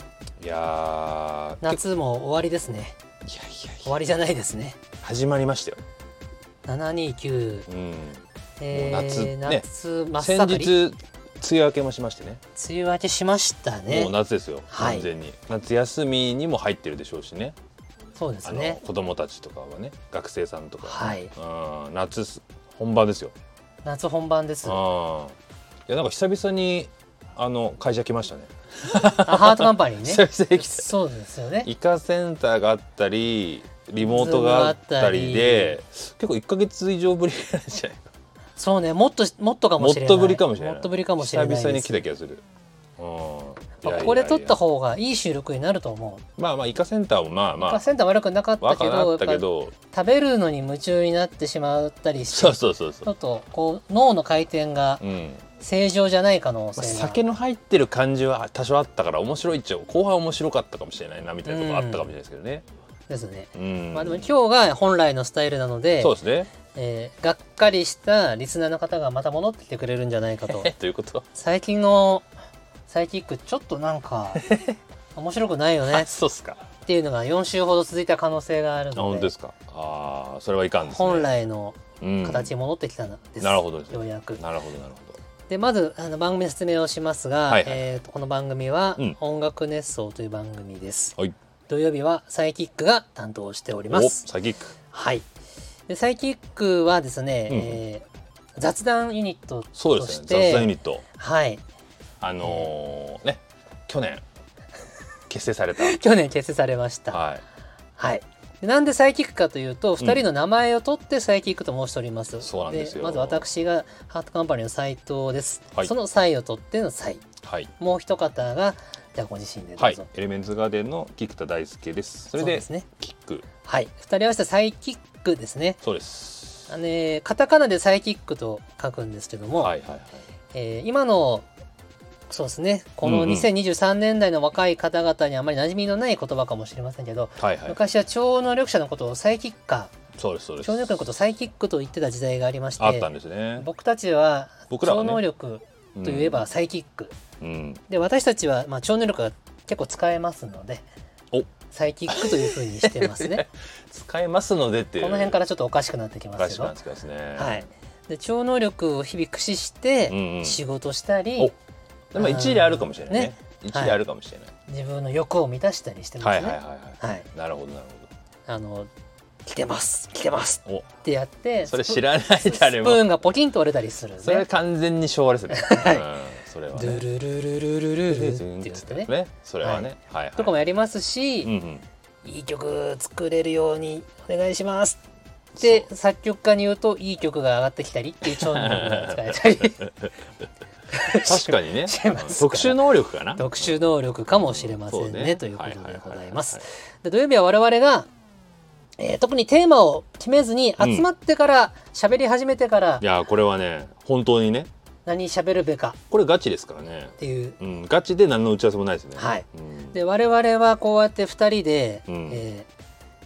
いやー夏も終わりですねいやいやい終やわりじゃないですね始まりましたよ。 729うん。えもう夏ねー、夏真っ先盛り日梅雨明けもしましてね。梅雨明けしましたもねう夏ですよ。はい完全に。夏休みにも入ってるでしょうしね。そうですあのね子供たちとかはね、学生さんとかはね、うん夏す本番ですよ。夏本番ですうん。いあやなんか久々にあの会社来ましたね。ハートカンパニー久ね々に来た。そうですよねイカセンターがあったり。リモートがあったりで結構1か月以上ぶりぐらいじゃないそうねもっともっとかももっしれないとぶりかもしれない。もっとぶりかもしれない久々にです来た気がする。うん。いやいやいやこれ撮った方がいい収録になると思うまあまあイカセンターもまあままあ、あセンター悪くなかった若けかどったやけっぱど、食べるのに夢中になってしまったりしてそうそうそうちそょう。っとこう脳の回転がうん。正常じゃない可能まあ、性が、酒の入ってる感じは多少あったから面白いっちゃ後半面白かったかもしれないなみたいなとこあったかもしれないですけどね。ですね。うん。まあでも今日が本来のスタイルなのでそう、ですね。えーがっかりしたリスナーの方がまた戻ってきてくれるんじゃないか とえということは。最近のサイキックちょっとなん か面白くないよねあそうっすか。あっていうのが4週ほど続いた可能性があるの本当でですか。ああそれはいかんですね。本来のうん形に戻ってきたんです、なるほどですねようやくなるほどなるほど。でまずあの番組の説明をしますが、はいはいえーとこの番組はうん「音楽熱奏」という番組です、はい土曜日はサイキックが担当しておりまおすサキック。はいでサイキックはですね、うんえー雑談ユニットそうとでしすてね。雑談ユニット。はい あのーね去年結成された。去年結成されましたはい、はい。でなんでサイキックかというとん2人の名前を取ってサイキックと申しております、そうなんですよまず私がハートカンパニーの斎藤です、はいその斎を取っての斎はい。もう一方がじゃあご自身でどはういぞ、。エレメンツガーデンの菊田大輔です。それそうでですねキック。はい、二人合わせたサイキックですね。そうです。あのねカタカナでサイキックと書くんですけども、はいはいはい。えー今のそうですねこうんのうん2023年代の若い方々にあまり馴染みのない言葉かもしれませんけど、はいはい。昔は超能力者のことをサイキッカそうですそうーです。超能力のことをサイキックと言ってた時代がありましあったんてですね。僕たちは僕らは超ね能力うんといえば、サイキック、うん、で私たちはまあ超能力が結構使えますのでおサイキックというふうにしてます ね使えますのでっていう。この辺かららちょっとおかしくなってきまおすかけしくどなってきますね。はい。、で超能力を日々駆使しうてんうん。仕事したり、おでも一理あるかもしれないねね。一理あるかもしれない。自分の欲を満たしたりしてまはすいね、はいはいはい。はいなるほどなるあの来てます来てますほど。ってやってお、それ知スプらないス誰スプーも。ンがポキンと折れたりするねそれは完全に昭和ですね。はいうんそれはドゥね。ルルルルルルルって言ってねね。それはね。はいはい。とかもやりますし、うんうん。いい曲作れるようにお願いしますで作曲家に言うといい曲が上がってきたりっていう超能力が使えたり確かに ねしますから特殊能力かな特殊能力かもしれませそうんね,、ねということでございますは。で土曜日は我々が、えー特にテーマを決めずにうん集まってから喋、り始めてからいやーこれはね本当にね何喋るべかこれガチですからっねていう。うんガチで何の打ち合わせもないですねはいうんで我々はこうやって2人で、うんえー